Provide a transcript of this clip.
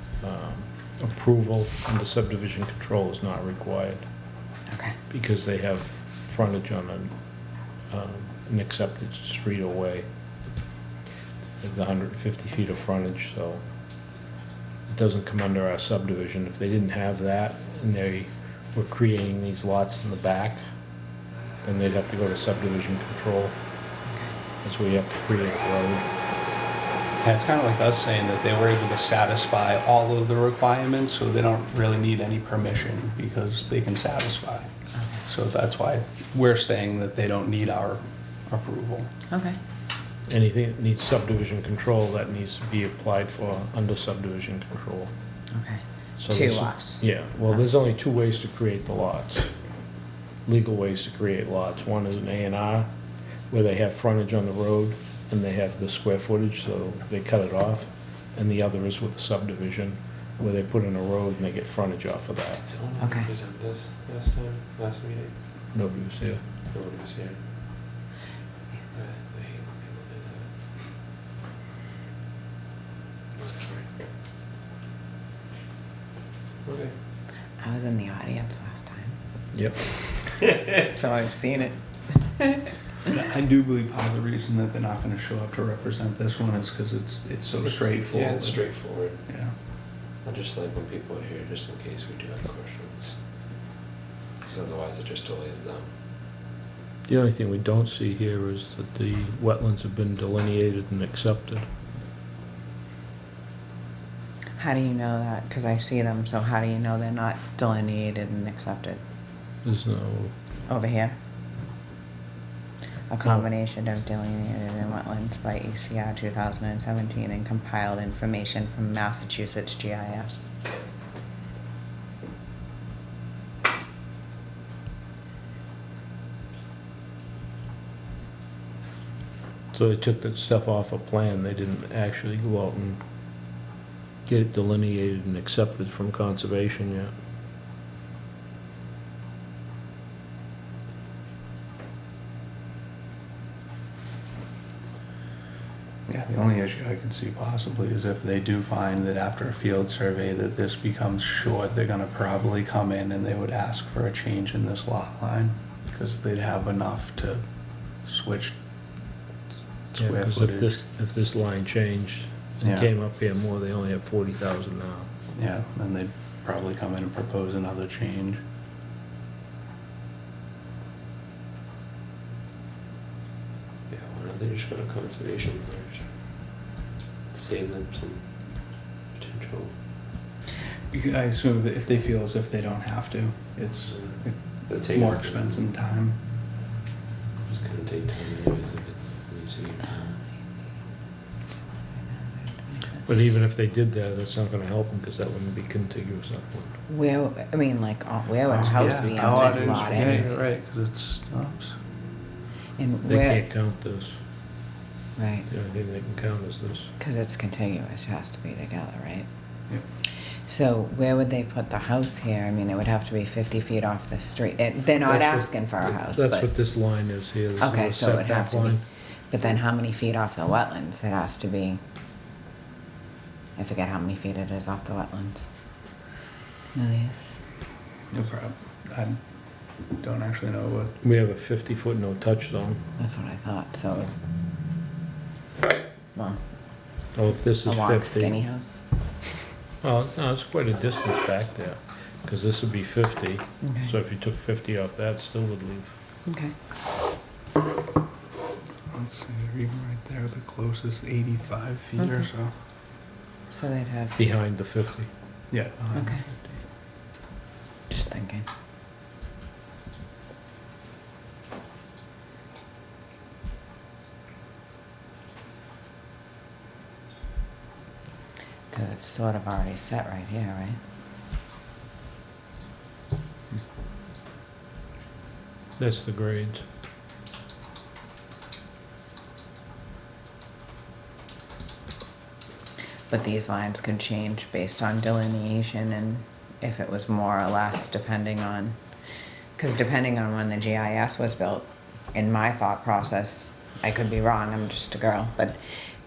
um, approval under subdivision control is not required Okay. because they have frontage on an, um, an accepted street away. With the hundred and fifty feet of frontage, so it doesn't come under our subdivision. If they didn't have that and they were creating these lots in the back, then they'd have to go to subdivision control. That's where you have to create a road. Yeah, it's kind of like us saying that they were able to satisfy all of the requirements, so they don't really need any permission because they can satisfy. So that's why we're saying that they don't need our approval. Okay. anything that needs subdivision control, that needs to be applied for under subdivision control. Okay. So Two there's- lots. Yeah, well, there's only two ways to create the lots, legal ways to create lots. One is an A and R, where they have frontage on the road, and they have the square footage, so they cut it off. And the other is with the subdivision, where they put in a road and they get frontage off of that. Okay. Okay. Presented this last time, last meeting, Nobody was here. nobody was here. Uh, I hate when people do that. Whatever. Okay. I was in the audience last time, Yep. so I've seen it. I do believe part of the reason that they're not going to show up to represent this one is because it's, it's so It's- straightforward. Yeah, it's straightforward. Yeah. I just like when people are here, just in case we do have questions. Because otherwise it just delays them. The only thing we don't see here is that the wetlands have been delineated and accepted. How do you know that? Because I see them, so how do you know they're not delineated and accepted There's no over here? A combination of delineated and wetlands by E ECR 2017 and compiled information from Massachusetts GIS. So they took that stuff off a plan, they didn't actually go out and get it delineated and accepted from conservation yet. Yeah, the only issue I could see possibly is if they do find that after a field survey that this becomes short, they're gonna probably come in and they would ask for a change in this lot line, because they'd have enough to switch square Because if footage. this, if this line changed Yeah. and came up here more, they only have forty thousand now. Yeah, and they'd probably come in and propose another change. Yeah, why don't they just go to conservation first? Save them some potential. I assume if they feel as if they don't have to, it's Let's take it. and time. It's gonna take time anyways if it needs to be done. But even if they did that, that's not gonna help them, because that wouldn't be contiguous upland. Where, I mean, like, uh, where Oh, would house be Yeah, on this outings, lot yeah, anyways? you're Right, because it's, oops. And They where, can't count this, right. the only thing they can count is this. Because it's contiguous, it has to be together, right? Yep. So where would they put the house here? I mean, it would have to be fifty feet off the street. It- They're not That's what- asking for a house, That's what but, this line is here, this okay, little so it would have setback to be. line. But then how many feet off the wetlands? It has to be, I forget how many feet it is off the wetlands. No, these- No problem. I don't actually know what We have a fifty-foot no-touch zone, That's what I thought, so. Well, oh, if this a is walk fifty. skinny house. Well, no, it's quite a distance back there, because this would be fifty, so Okay, if you took fifty off that, still would leave okay. Let's see, they're even right there, the closest 85 feet or Okay. so. So they'd have, behind the 50. Yeah. behind. okay. Just thinking. Cause it's sort of already set right here, right? That's the grades. But these lines could change based on delineation and if it was more or less depending on, cause depending on when the GIS was built, in my thought process, I could be wrong, I'm just a girl, but